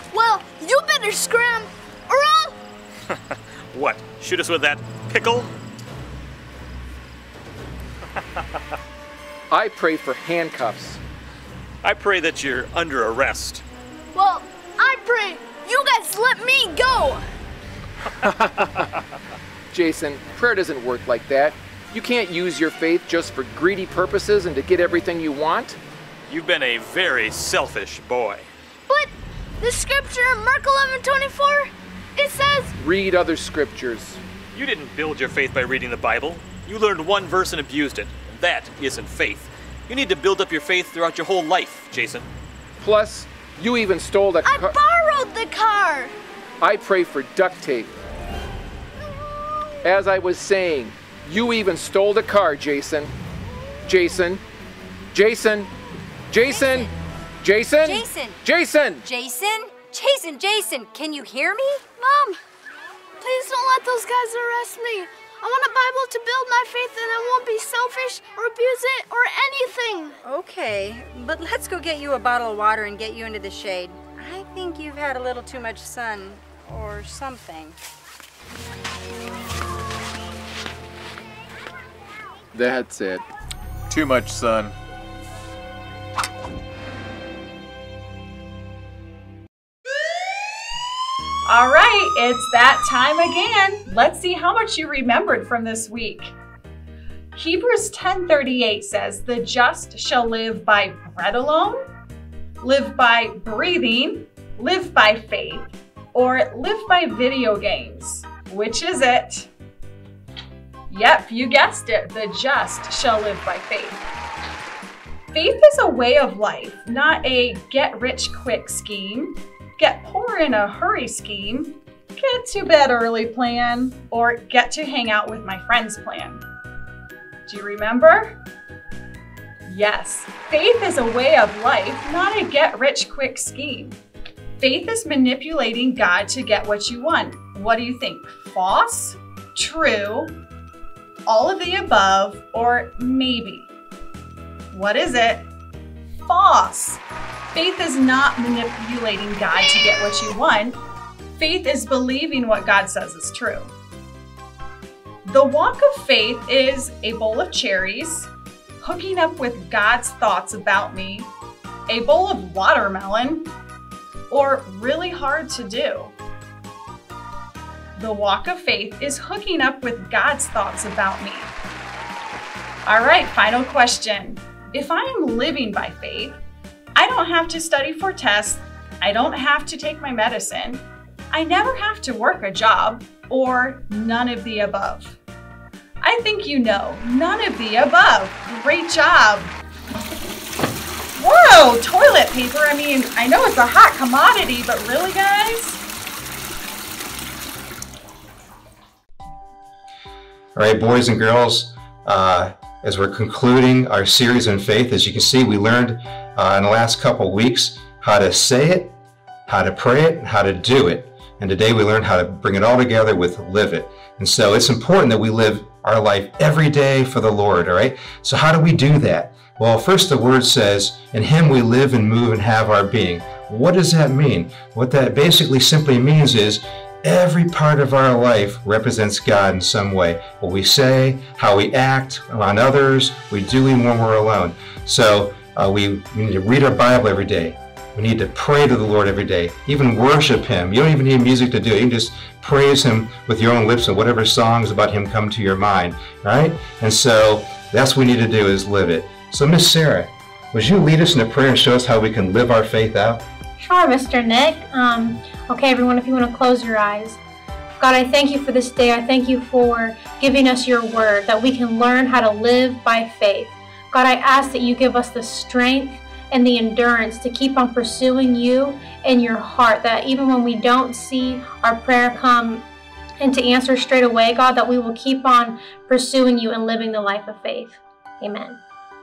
Well, you better scram, or I'll. What? Shoot us with that pickle? I pray for handcuffs. I pray that you're under arrest. Well, I pray you guys let me go. Jason, prayer doesn't work like that. You can't use your faith just for greedy purposes and to get everything you want. You've been a very selfish boy. But the scripture in Mark 11:24, it says, Read other scriptures. You didn't build your faith by reading the Bible. You learned one verse and abused it. That isn't faith. You need to build up your faith throughout your whole life, Jason. Plus, you even stole the I car. borrowed the car. I pray for duct tape. As I was saying, you even stole the car, Jason. Jason. Jason. Jason. Jason. Jason. Jason. Jason? Jason, Jason, can you hear me? Mom, please don't let those guys arrest me. I want a Bible to build my faith and I won't be selfish or abuse it or anything. Okay, but let's go get you a bottle of water and get you into the shade. I think you've had a little too much sun or something. That's it. Too much sun. All right, it's that time again. Let's see how much you remembered from this week. Hebrews 10:38 says, "The just shall live by bread alone, live by breathing, live by faith, or live by video games." Which is it? Yep, you guessed it. The just shall live by faith. Faith is a way of life, not a get rich quick scheme, get poor in a hurry scheme, get to bed early plan, or get to hang out with my friends plan. Do you remember? Yes, faith is a way of life, not a get rich quick scheme. Faith is manipulating God to get what you want. What do you think? False? True? All of the above? Or maybe? What is it? False. Faith is not manipulating God to get what you want. Faith is believing what God says is true. The walk of faith is a bowl of cherries, hooking up with God's thoughts about me, a bowl of watermelon, or really hard to do. The walk of faith is hooking up with God's thoughts about me. All right, final question. If I am living by faith, I don't have to study for tests, I don't have to take my medicine, I never have to work a job, or none of the above. I think you know, none of the above. Great job. Whoa, toilet paper. I mean, I know it's a hot commodity, but really, guys? All right, boys and girls, uh, as we're concluding our series on faith, as you can see, we learned uh, in the last couple weeks how to say it, how to pray it, and how to do it. And today we learned how to bring it all together with live it. And so it's important that we live our life every day for the Lord, all right? So how do we do that? Well, first the word says, in him we live and move and have our being. What does that mean? What that basically simply means is every part of our life represents God in some way. What we say, how we act on others, we do even when we're alone. So uh, we, we need to read our Bible every day. We need to pray to the Lord every day, even worship Him. You don't even need music to do it. You can just praise Him with your own lips and whatever songs about Him come to your mind, right? And so that's what we need to do is live it. So, Miss Sarah, would you lead us in a prayer and show us how we can live our faith out? Sure, Mr. Nick. Um, okay, everyone, if you want to close your eyes. God, I thank you for this day. I thank you for giving us your word that we can learn how to live by faith. God, I ask that you give us the strength and the endurance to keep on pursuing you in your heart, that even when we don't see our prayer come into answer straight away, God, that we will keep on pursuing you and living the life of faith. Amen.